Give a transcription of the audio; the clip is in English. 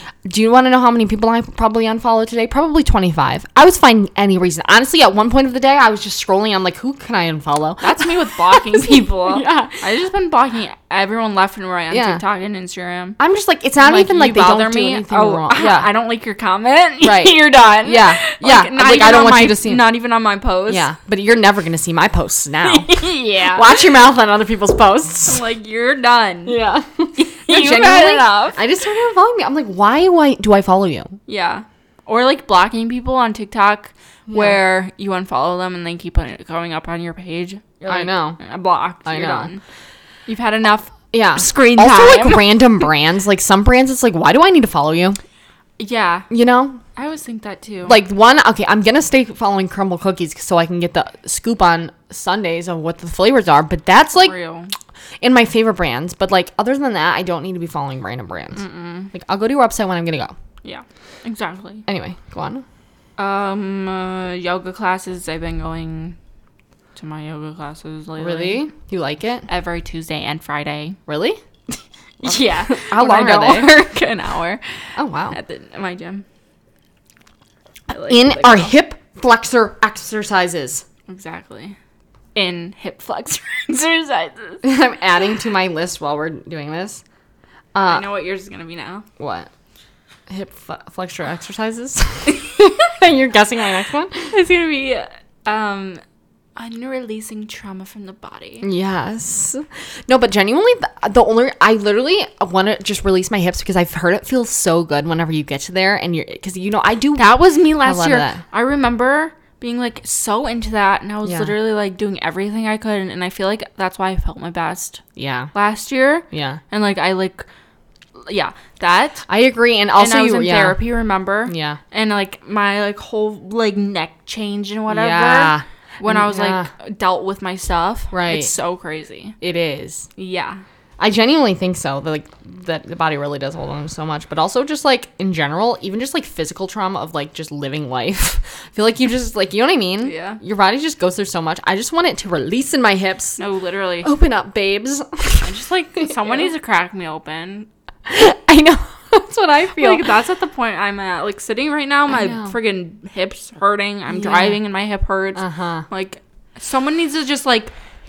do you want to know how many people I probably unfollowed today? Probably 25. I was finding any reason. Honestly, at one point of the day, I was just scrolling. I'm like, who can I unfollow? That's me with blocking people. Yeah. I just been blocking everyone left and right on Yeah. TikTok and Instagram. I'm just like, it's not even like you they bother don't do anything oh, wrong. Yeah. I don't like your comment. Right. You're done. Yeah, yeah. Like, not Like, even I don't on want my- you to see- Not even on my post. Yeah, but you're never gonna see my posts now. yeah. Watch your mouth on other people's posts. Like you're done. Yeah, You've had enough. I just don't follow me. I'm like, why? Why do I follow you? Yeah. Or like blocking people on TikTok where you unfollow them and they keep on going up on your page. You're I like, know. I blocked. I you're know. done. You've had enough. Yeah, Screen also time. like random brands. Like some brands, it's like, why do I need to follow you? Yeah. You know, I always think that too. like one. Okay, I'm gonna stay following Crumble Cookies so I can get the scoop on Sundays of what the flavors are. But that's like real. in my favorite brands. But like other than that, I don't need to be following random brands. Like I'll go to your website when I'm gonna go. Yeah. Exactly. Anyway, go on. Um, uh, yoga classes. I've been going to my yoga classes lately. Really? You like it? Every Tuesday and Friday. Really? Yeah. How When I long are don't work an hour Oh wow. at, the, at my gym. I like In to our go. hip flexor exercises. Exactly. In hip flexor exercises. I'm adding to my list while we're doing this. I know what yours is gonna be now. What? Hip fle- flexor exercises? You're guessing my next one? It's gonna be um unreleasing trauma from the body. Yes. No, but genuinely, the, the only I literally want to just release my hips because I've heard it feels so good whenever you get to there and you're because you know I do. That was me last love year. that. I remember being like so into that and I was Yeah. literally like doing everything I could and, and I feel like that's why I felt my best Yeah. last year. Yeah. And like I like yeah, that I agree, and and also I was you. in yeah. therapy, remember? Yeah. And like my like whole like neck change and whatever. Yeah. Mm, When I was Yeah. like dealt with my stuff. Right. It's so crazy. It is. Yeah. I genuinely think so. That like that the body really does hold on to so much, but also just like in general, even just like physical trauma of like just living life. I feel like you just like you know what I mean. Yeah. Your body just goes through so much. I just want it to release in my hips. No, literally. Open up, babes. I just like someone needs to crack me open. I know. That's what I feel. Like that's at the point I'm at. Like sitting right now, my know. friggin' hips hurting. I'm driving and my hip hurts. uh huh. Like someone needs to just like